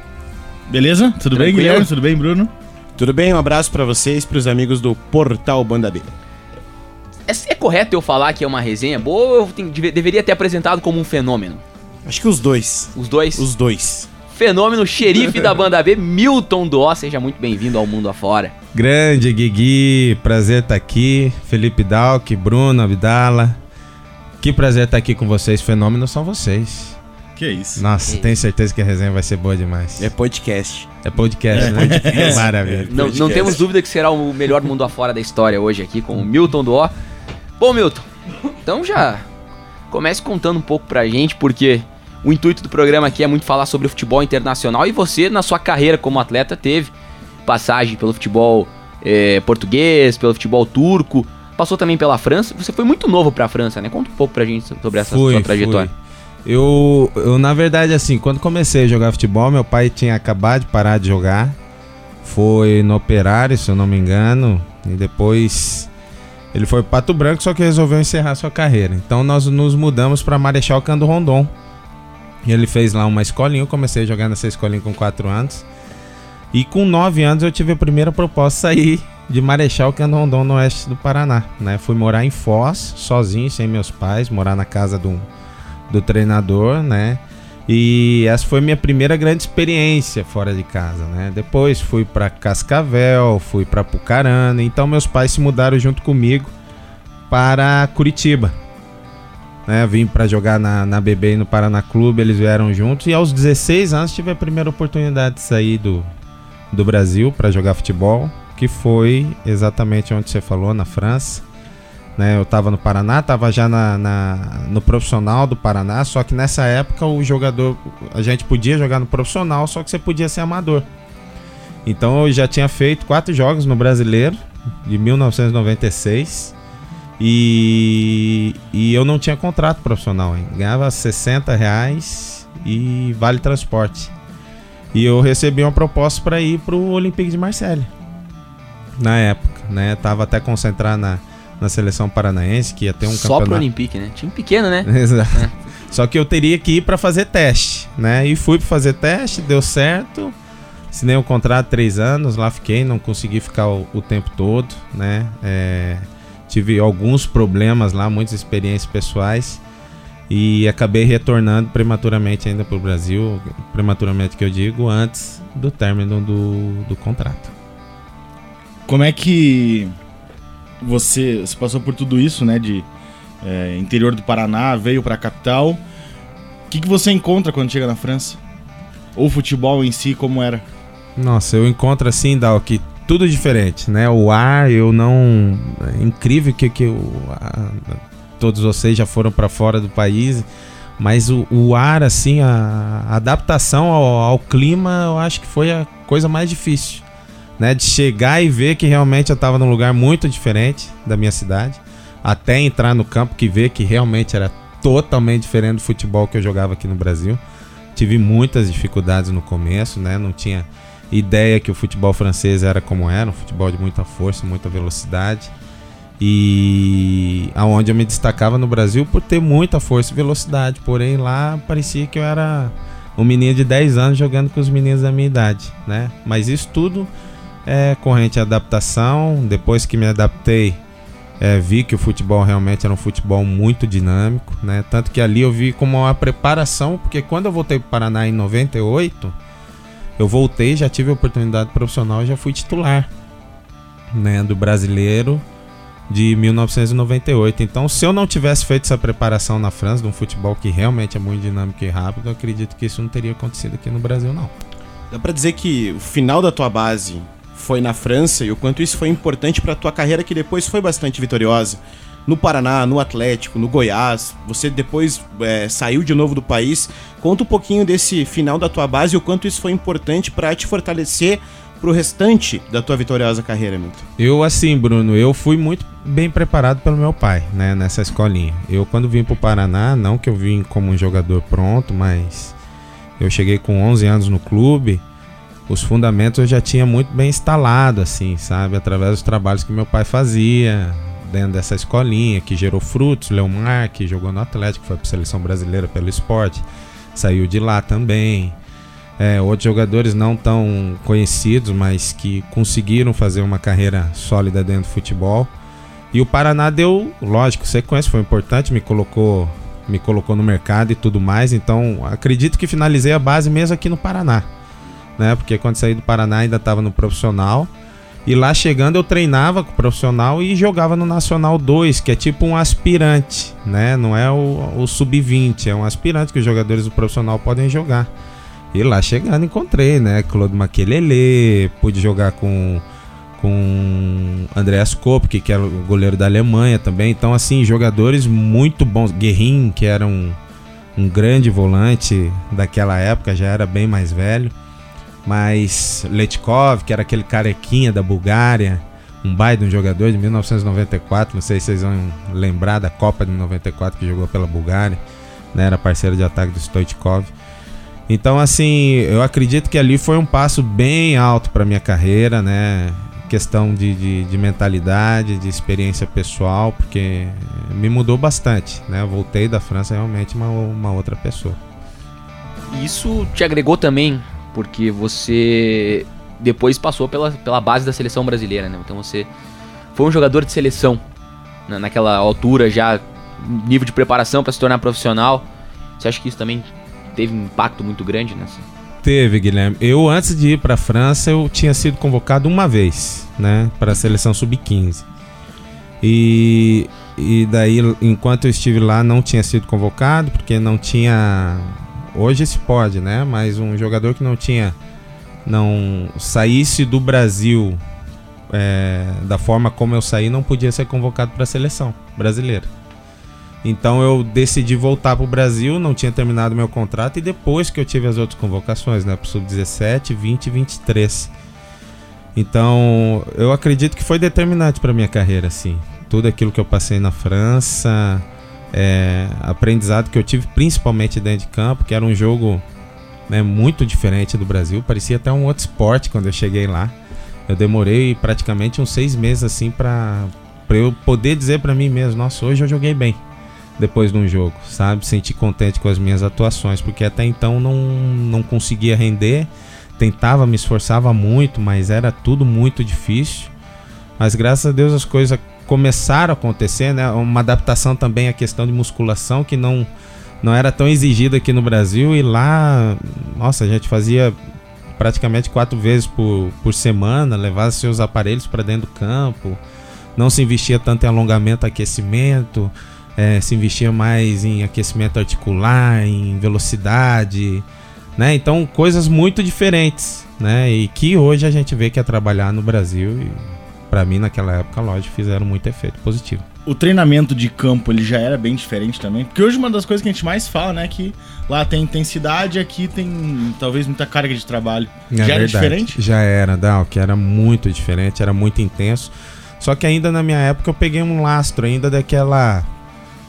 Beleza? Tudo Tranquilo? bem, Guilherme? Tudo bem, Bruno? Tudo bem? Um abraço para vocês, para os amigos do Portal Banda B. É, é, correto eu falar que é uma resenha boa ou eu tenho, deveria ter apresentado como um fenômeno? Acho que os dois. Os dois? Os dois. Fenômeno xerife da banda B, Milton Dó. Seja muito bem-vindo ao mundo afora. Grande, Guigui. Prazer estar tá aqui. Felipe Dalk, Bruno, Abdala. Que prazer estar tá aqui com vocês. Fenômenos são vocês. Que isso. Nossa, que tenho isso. certeza que a resenha vai ser boa demais. É podcast. É podcast, é né? Podcast. Maravilha. Não, não temos dúvida que será o melhor mundo afora da história hoje aqui com o Milton Dó. Bom, Milton, então já comece contando um pouco pra gente, porque o intuito do programa aqui é muito falar sobre o futebol internacional e você, na sua carreira como atleta, teve passagem pelo futebol é, português, pelo futebol turco, passou também pela França. Você foi muito novo pra França, né? Conta um pouco pra gente sobre essa fui, sua trajetória. Fui. Eu, eu, na verdade, assim, quando comecei a jogar futebol, meu pai tinha acabado de parar de jogar. Foi no Operário, se eu não me engano. E depois ele foi para Pato Branco, só que resolveu encerrar sua carreira. Então nós nos mudamos para Marechal Cando Rondon. E ele fez lá uma escolinha, eu comecei a jogar nessa escolinha com 4 anos. E com 9 anos eu tive a primeira proposta sair de Marechal Cando Rondon, no oeste do Paraná. Né? Fui morar em Foz, sozinho, sem meus pais, morar na casa do, do treinador, né? E essa foi minha primeira grande experiência fora de casa, né? Depois fui para Cascavel, fui para Pucarana, então meus pais se mudaram junto comigo para Curitiba. Né? Vim para jogar na, na BB e no Paraná Clube, eles vieram juntos e aos 16 anos tive a primeira oportunidade de sair do, do Brasil para jogar futebol, que foi exatamente onde você falou, na França. Né, eu estava no Paraná, estava já na, na, no profissional do Paraná, só que nessa época o jogador, a gente podia jogar no profissional, só que você podia ser amador. Então eu já tinha feito quatro jogos no Brasileiro, de 1996, e, e eu não tinha contrato profissional ainda. Ganhava 60 reais e vale transporte. E eu recebi uma proposta para ir para o Olympique de Marseille, na época. Né? Tava até concentrar na na seleção paranaense, que ia ter um Só campeonato... pro Olympique, né? Time pequeno, né? Exato. É. Só que eu teria que ir para fazer teste, né? E fui para fazer teste, deu certo. Assinei um contrato de três anos, lá fiquei, não consegui ficar o, o tempo todo, né? É, tive alguns problemas lá, muitas experiências pessoais e acabei retornando prematuramente ainda para o Brasil, prematuramente que eu digo, antes do término do, do contrato. Como é que você, você passou por tudo isso, né? De é, interior do Paraná, veio para a capital. O que, que você encontra quando chega na França? Ou o futebol em si, como era? Nossa, eu encontro assim, Dal, que tudo diferente, né? O ar, eu não. É incrível que, que a, todos vocês já foram para fora do país, mas o, o ar, assim, a, a adaptação ao, ao, clima, eu acho que foi a coisa mais difícil né, de chegar e ver que realmente eu estava num lugar muito diferente da minha cidade, até entrar no campo que ver que realmente era totalmente diferente do futebol que eu jogava aqui no Brasil. Tive muitas dificuldades no começo, né? Não tinha ideia que o futebol francês era como era, um futebol de muita força, muita velocidade. E aonde eu me destacava no Brasil por ter muita força e velocidade, porém lá parecia que eu era um menino de 10 anos jogando com os meninos da minha idade, né? Mas isso tudo é corrente adaptação. Depois que me adaptei, é, vi que o futebol realmente era um futebol muito dinâmico, né? Tanto que ali eu vi como uma preparação, porque quando eu voltei para o Paraná em 98, eu voltei, já tive oportunidade profissional e já fui titular, né, do brasileiro de 1998. Então, se eu não tivesse feito essa preparação na França, de um futebol que realmente é muito dinâmico e rápido, eu acredito que isso não teria acontecido aqui no Brasil, não. Dá para dizer que o final da tua base foi na França e o quanto isso foi importante para tua carreira que depois foi bastante vitoriosa. No Paraná, no Atlético, no Goiás, você depois é, saiu de novo do país. Conta um pouquinho desse final da tua base e o quanto isso foi importante para te fortalecer pro restante da tua vitoriosa carreira, Milton? Eu, assim, Bruno, eu fui muito bem preparado pelo meu pai, né, nessa escolinha. Eu, quando vim pro Paraná, não que eu vim como um jogador pronto, mas eu cheguei com 11 anos no clube, os fundamentos eu já tinha muito bem instalado, assim, sabe? Através dos trabalhos que meu pai fazia dentro dessa escolinha, que gerou frutos. Leomar, que jogou no Atlético, foi para seleção brasileira pelo esporte, saiu de lá também. É, outros jogadores não tão conhecidos, mas que conseguiram fazer uma carreira sólida dentro do futebol. E o Paraná deu, lógico, sequência, foi importante, me colocou, me colocou no mercado e tudo mais. Então, acredito que finalizei a base mesmo aqui no Paraná né? Porque quando saí do Paraná ainda estava no profissional. E lá chegando eu treinava com o profissional e jogava no Nacional 2, que é tipo um aspirante, né? Não é o, o sub-20, é um aspirante que os jogadores do profissional podem jogar. E lá chegando encontrei, né? Claude Maquelele, pude jogar com com Andreas Kopke, que era o goleiro da Alemanha também. Então, assim, jogadores muito bons. Guerrin, que era um, um grande volante daquela época, já era bem mais velho. Mas Letkov, que era aquele carequinha da Bulgária, um baita um jogador de 1994, não sei se vocês vão lembrar da Copa de 94 que jogou pela Bulgária, né, era parceiro de ataque do Stoichkov. Então, assim, eu acredito que ali foi um passo bem alto para minha carreira, né? Questão de, de, de, mentalidade, de experiência pessoal, porque me mudou bastante, né? Eu voltei da França realmente uma, uma outra pessoa. Isso te agregou também porque você depois passou pela, pela base da seleção brasileira, né? Então você foi um jogador de seleção né? naquela altura já nível de preparação para se tornar profissional. Você acha que isso também teve um impacto muito grande nessa? Teve, Guilherme. Eu antes de ir para a França eu tinha sido convocado uma vez, né, para a seleção sub-15. E e daí enquanto eu estive lá não tinha sido convocado porque não tinha Hoje se pode, né? Mas um jogador que não tinha. Não saísse do Brasil é, da forma como eu saí, não podia ser convocado para a seleção brasileira. Então eu decidi voltar para o Brasil, não tinha terminado meu contrato e depois que eu tive as outras convocações, né, para sub-17, 20 e 23. Então eu acredito que foi determinante para minha carreira, assim. Tudo aquilo que eu passei na França, é, aprendizado que eu tive principalmente dentro de campo, que era um jogo né, muito diferente do Brasil, parecia até um outro esporte quando eu cheguei lá. Eu demorei praticamente uns seis meses assim para eu poder dizer para mim mesmo, nossa, hoje eu joguei bem depois de um jogo, sabe? Senti contente com as minhas atuações, porque até então não, não conseguia render, tentava, me esforçava muito, mas era tudo muito difícil. Mas graças a Deus as coisas começaram a acontecer, né? Uma adaptação também à questão de musculação que não não era tão exigida aqui no Brasil e lá, nossa, a gente fazia praticamente quatro vezes por, por semana, levava seus aparelhos para dentro do campo, não se investia tanto em alongamento, aquecimento, é, se investia mais em aquecimento articular, em velocidade, né? Então coisas muito diferentes, né? E que hoje a gente vê que é trabalhar no Brasil e para mim naquela época, lógico, fizeram muito efeito positivo. O treinamento de campo ele já era bem diferente também, porque hoje uma das coisas que a gente mais fala, né, é que lá tem intensidade, aqui tem talvez muita carga de trabalho. É já verdade. era diferente? Já era, Dal, que era muito diferente, era muito intenso. Só que ainda na minha época eu peguei um lastro ainda daquela